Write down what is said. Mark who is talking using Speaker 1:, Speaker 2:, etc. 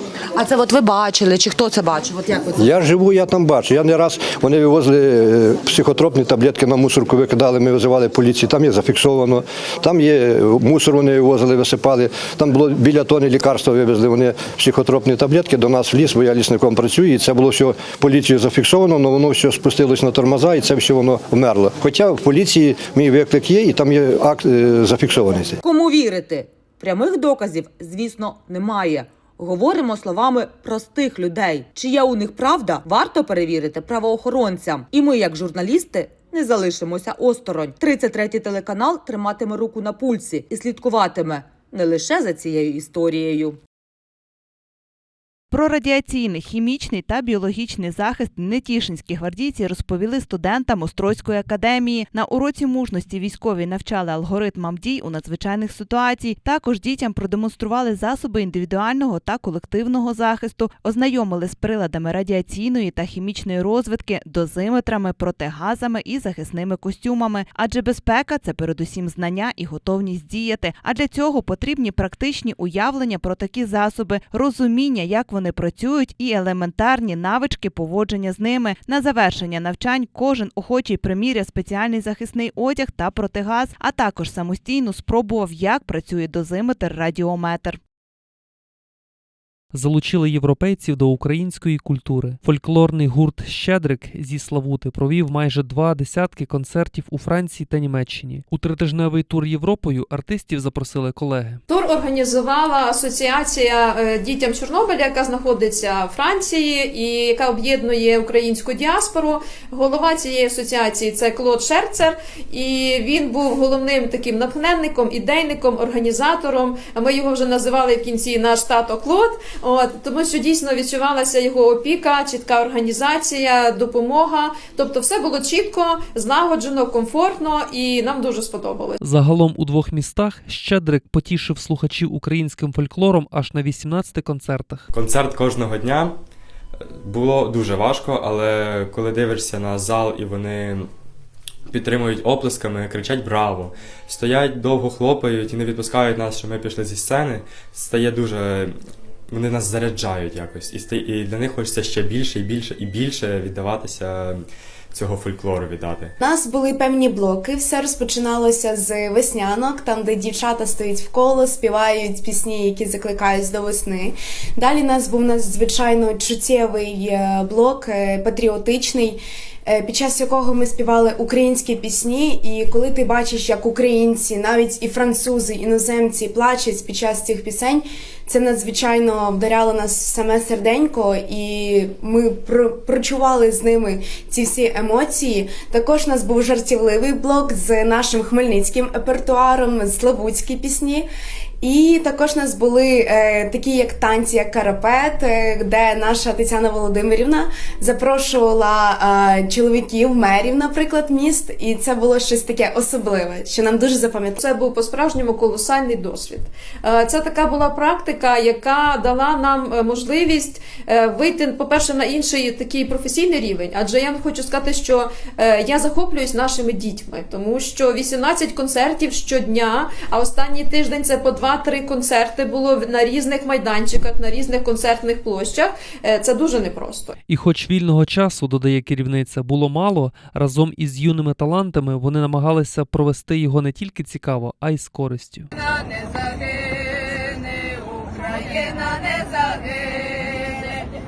Speaker 1: А це от ви бачили, чи хто це бачив? От як ви?
Speaker 2: Я живу, я там бачу. Я не раз вони вивозили е, психотропні таблетки на мусорку, викидали, ми визивали поліцію. Там є зафіксовано. Там є е, мусор, вони вивозили, висипали. Там було біля тони лікарства вивезли вони психотропні таблетки до нас в ліс, бо я лісником працюю. І це було все поліцією зафіксовано, але воно все спустилось на тормоза, і це все воно вмерло. Хоча в поліції мій виклик є, і там є акт е, зафіксований. цей.
Speaker 1: Кому вірити? Прямих доказів, звісно, немає. Говоримо словами простих людей. Чи є у них правда, варто перевірити правоохоронцям. І ми, як журналісти, не залишимося осторонь. 33-й телеканал триматиме руку на пульсі і слідкуватиме не лише за цією історією.
Speaker 3: Про радіаційний, хімічний та біологічний захист нетішинські гвардійці розповіли студентам Острозької академії. На уроці мужності військові навчали алгоритмам дій у надзвичайних ситуацій. Також дітям продемонстрували засоби індивідуального та колективного захисту, ознайомили з приладами радіаційної та хімічної розвитки, дозиметрами, протигазами і захисними костюмами. Адже безпека це передусім знання і готовність діяти. А для цього потрібні практичні уявлення про такі засоби, розуміння, як вони працюють, і елементарні навички поводження з ними. На завершення навчань кожен охочий приміряє спеціальний захисний одяг та протигаз, а також самостійно спробував, як працює дозиметр радіометр.
Speaker 4: Залучили європейців до української культури. Фольклорний гурт Щедрик зі Славути провів майже два десятки концертів у Франції та Німеччині. У тритижневий тур Європою артистів запросили колеги.
Speaker 5: Тур організувала асоціація е, дітям Чорнобиля, яка знаходиться в Франції і яка об'єднує українську діаспору. Голова цієї асоціації це Клод Шерцер, і він був головним таким натхненником, ідейником, організатором. Ми його вже називали в кінці наш тато Клод. От тому, що дійсно відчувалася його опіка, чітка організація, допомога. Тобто, все було чітко, злагоджено, комфортно, і нам дуже сподобалось.
Speaker 4: Загалом у двох містах Щедрик потішив слухачів українським фольклором аж на 18 концертах.
Speaker 6: Концерт кожного дня було дуже важко, але коли дивишся на зал і вони підтримують оплесками, кричать браво, стоять довго хлопають і не відпускають нас, що ми пішли зі сцени, стає дуже. Вони нас заряджають якось, і для них хочеться ще більше і більше і більше віддаватися цього фольклору віддати.
Speaker 7: У нас були певні блоки. Все розпочиналося з веснянок, там де дівчата стоять в коло, співають пісні, які закликають до весни. Далі у нас був надзвичайно чуттєвий е, блок, е, патріотичний. Е, Під час якого ми співали українські пісні, і коли ти бачиш, як українці, навіть і французи, іноземці плачуть під час цих пісень, це надзвичайно вдаряло нас в саме серденько, і ми про- прочували з ними ці всі емоції. Також у нас був жартівливий блок з нашим хмельницьким репертуаром, славутські пісні. І також у нас були е, такі як танці, як карапет, е, де наша Тетяна Володимирівна запрошувала е, чоловіків, мерів, наприклад, міст, і це було щось таке особливе, що нам дуже запам'яталося.
Speaker 5: Це був по-справжньому колосальний досвід. Це така була практика, яка дала нам можливість вийти, по-перше, на інший такий професійний рівень. Адже я хочу сказати, що я захоплююсь нашими дітьми, тому що 18 концертів щодня, а останній тиждень це по 2-3 концерти було на різних майданчиках, на різних концертних площах. Е, Це дуже непросто.
Speaker 4: І хоч вільного часу, додає керівниця, було мало, разом із юними талантами вони намагалися провести його не тільки цікаво, а й з користю.
Speaker 8: Україна не загине,